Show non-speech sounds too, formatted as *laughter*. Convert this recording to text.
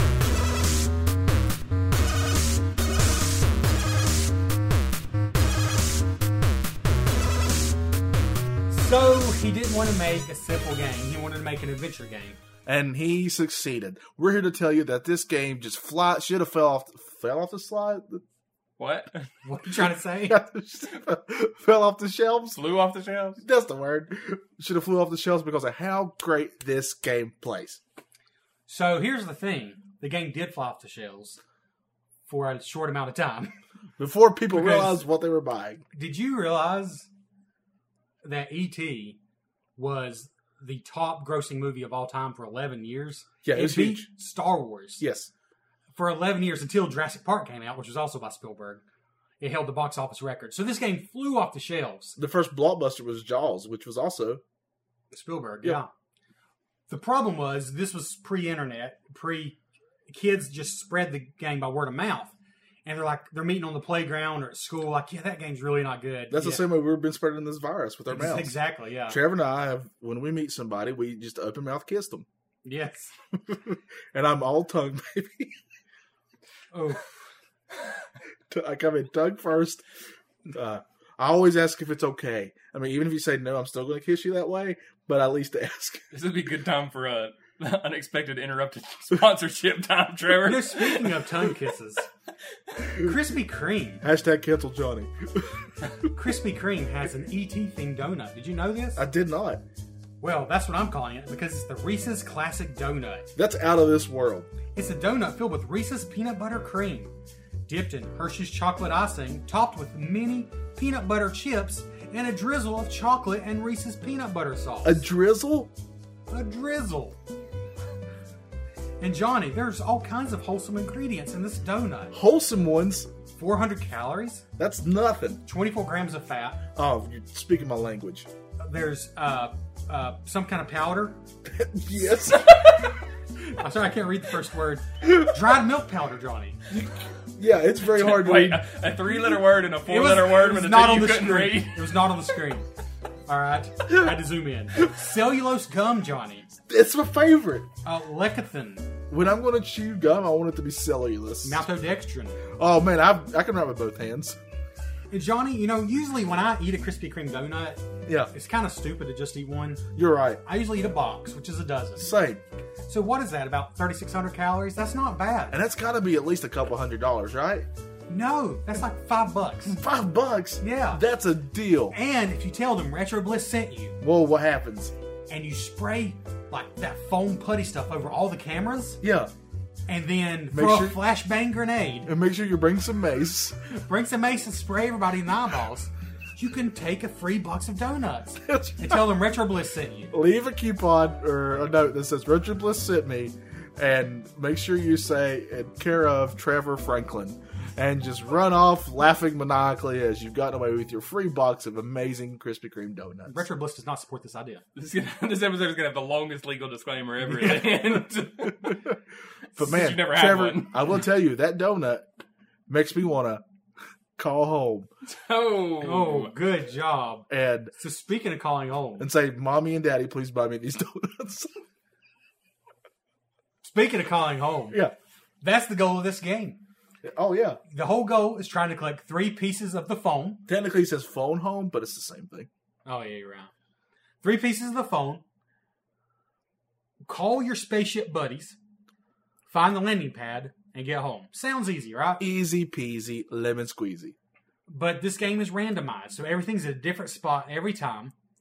So he didn't want to make a simple game. He wanted to make an adventure game. *laughs* And he succeeded. We're here to tell you that this game just fly should have fell off fell off the slide. *laughs* What? *laughs* What are you trying to say? fell off the shelves. Flew off the shelves? That's the word. Should have flew off the shelves because of how great this game plays. So here's the thing: the game did fly off the shelves for a short amount of time. Before people Because- realized what they were buying. Did you realize that ET was the top grossing movie of all time for 11 years? Yeah, it was beat huge. Star Wars Yes. for 11 years until Jurassic Park came out, which was also by Spielberg. It held the box office record. So this game flew off the shelves. The first blockbuster was Jaws, which was also Spielberg, Yeah. yeah. The problem was this was pre-internet, pre kids just spread the game by word of mouth. And they're like they're meeting on the playground or at school, like, yeah, that game's really not good. that's the Yeah. same way we've been spreading this virus with our mouths. *laughs* Exactly, yeah. Trevor and I have when we meet somebody, we just open mouth kiss them. *laughs* Yes. And I'm all tongue, baby. Oh, *laughs* I come in tongue first. Uh, I always ask if it's okay. I mean, even if you say no, I'm still going to kiss you that way, but at least *laughs* ask. This would be a good time for a *laughs* unexpected interrupted *laughs* sponsorship time, Trevor. you know, speaking of tongue kisses, Krispy Kreme, Hashtag cancel Johnny. Krispy Kreme has an ET themed donut. Did you know this? I did not. Well, that's what I'm calling it because it's the Reese's Classic Donut. That's out of this world. It's a donut filled with Reese's peanut butter cream, dipped in Hershey's chocolate icing, topped with mini peanut butter chips, and a drizzle of chocolate and Reese's peanut butter sauce. A drizzle? a drizzle. And Johnny, there's all kinds of wholesome ingredients in this donut. Wholesome ones? 400 calories, That's nothing. 24 grams of fat, Oh, you're speaking my language. there's uh, uh, some kind of powder. Yes. I'm sorry, I can't read the first word. *laughs* Dried milk powder, Johnny. yeah, it's very hard to Wait, read. a, a three-letter word and a It was- four-letter it word was with a not thing on you the couldn't screen. read. It was not on the screen. All right, I had to zoom in. Cellulose gum, Johnny. It's my favorite. Uh, lecithin, When I'm going to chew gum, I want it to be cellulose. maltodextrin. Oh man, I I can write with both hands. And Johnny, you know, usually when I eat a Krispy Kreme donut, Yeah, it's kind of stupid to just eat one. you're right. I usually eat a box, which is a dozen. Same, So what is that? About 3,600 calories? That's not bad. and that's got to be at least a couple hundred dollars, right? No, that's like five bucks. Five bucks. Yeah. that's a deal. And if you tell them Retro Bliss sent you, Whoa, what happens? and you spray like that foam putty stuff over all the cameras, Yeah, and then Make throw sure- a flashbang grenade, and make sure you bring some mace. bring some mace and spray everybody in the eyeballs, you can take a free box of donuts *laughs* That's and tell them Retro Bliss sent you. Leave a coupon or a note that says Richard Bliss sent me, and make sure you say "In care of Trevor Franklin." And just run off laughing maniacally as you've gotten away with your free box of amazing Krispy Kreme donuts. Retro Bliss does not support this idea. This, is gonna, *laughs* this episode is going to have the longest legal disclaimer ever *laughs* at the *laughs* end. But Since man, you never had Trevor, one. I will tell you that donut makes me want to call home oh, Oh, good job. and So speaking of calling home, and say, "Mommy and Daddy, please buy me these *laughs* donuts." speaking of calling home, yeah. that's the goal of this game. Oh yeah. The whole goal is trying to collect three pieces of the foam. Technically, it says phone home, but it's the same thing. Oh yeah, you're right. Three pieces of the phone. Call your spaceship buddies. Find the landing pad and get home. Sounds easy, right? Easy peasy, lemon squeezy. But this game is randomized, so everything's at a different spot every time.